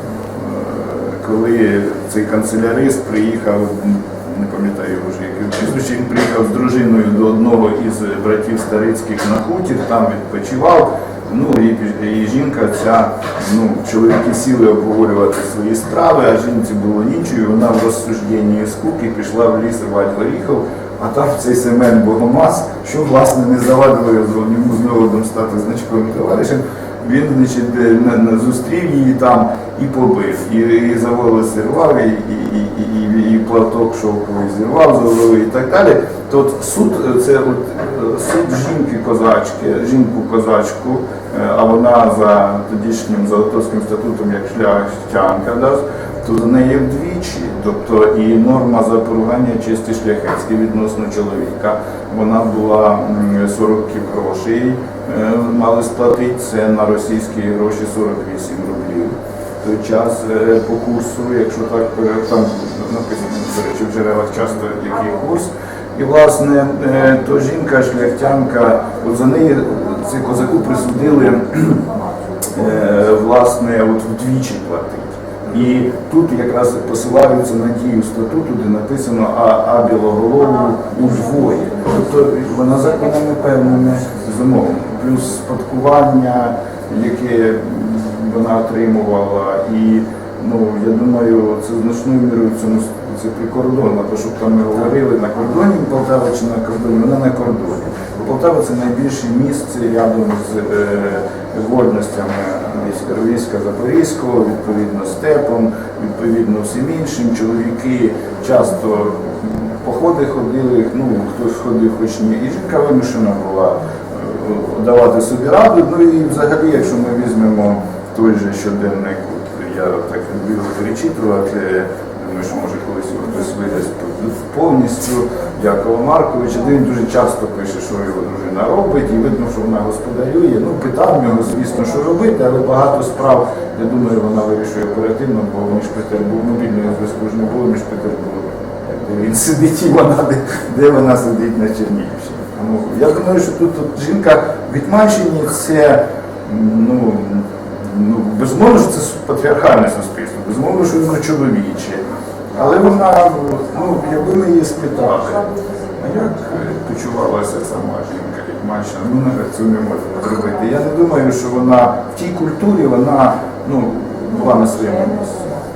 Е, коли цей канцелярист приїхав, не пам'ятаю його вже він приїхав з дружиною до одного із братів Старицьких на хутір, там відпочивав. Ну і, і жінка ця, ну, чоловіки сіли обговорювати свої справи, а жінці було нічого, вона в розсужденні скуки пішла в ліс рвати горіхов, а там цей Семен Богомаз, що власне не завадило йому з народом стати значковим товаришем, він значить, е, зустрів її там і побив. І, і за зірвав, і, і, і, і, і платок шовковий зірвав з і так далі. То суд е, це от, е, суд жінки козачки, жінку козачку, е, а вона за тодішнім Золотовським статутом як шляхтянка, да, то за неї вдвічі. Тобто і норма за поругання чисті шляхетські відносно чоловіка. Вона була м, 40 грошей, е, мали сплатити це на російські гроші 48 рублів. Той час е, по курсу, якщо так е, там написано, в джерелах часто який курс. І власне то жінка, шляхтянка, от за неї це козаку присудили власне от вдвічі платить. І тут якраз посилаються на дію статуту, де написано а, а білоголову удвоє. Тобто вона законами певними зумовлена. Плюс спадкування, яке вона отримувала, і ну я думаю, це значною мірою цьому це прикордонно, бо щоб там ми говорили на кордоні Полтава чи на кордоні, вона на кордоні. Полтава це найбільше місце рядом з е, вольностями війська, війська Запорізького, відповідно степом, відповідно всім іншим. Чоловіки часто походи ходили, ну хтось ходив хоч ні, і жінка вимушена була е, давати собі раду. Ну і взагалі, якщо ми візьмемо той же щоденник, я так люблю перечитувати, думаю, що може колись хтось видасть повністю Якова Марковича, де він дуже часто пише, що його дружина робить, і видно, що вона господарює. Ну, питав нього, звісно, що робити, але багато справ, я думаю, вона вирішує оперативно, бо між Петербургом мобільного зв'язку ж не було між Петербургом. Де він сидить і вона, де, де вона сидить на Чернігівщині. Я думаю, що тут, тут жінка в Відьманщині це ну, ну, безумовно, що це патріархальне суспільство, безумовно, що воно чоловіче. Але вона, ну, якби ми її спитали, а як е, почувалася сама жінка Відьманщина, ну, на цю не можна зробити. Я не думаю, що вона в тій культурі вона ну, була на своєму місці.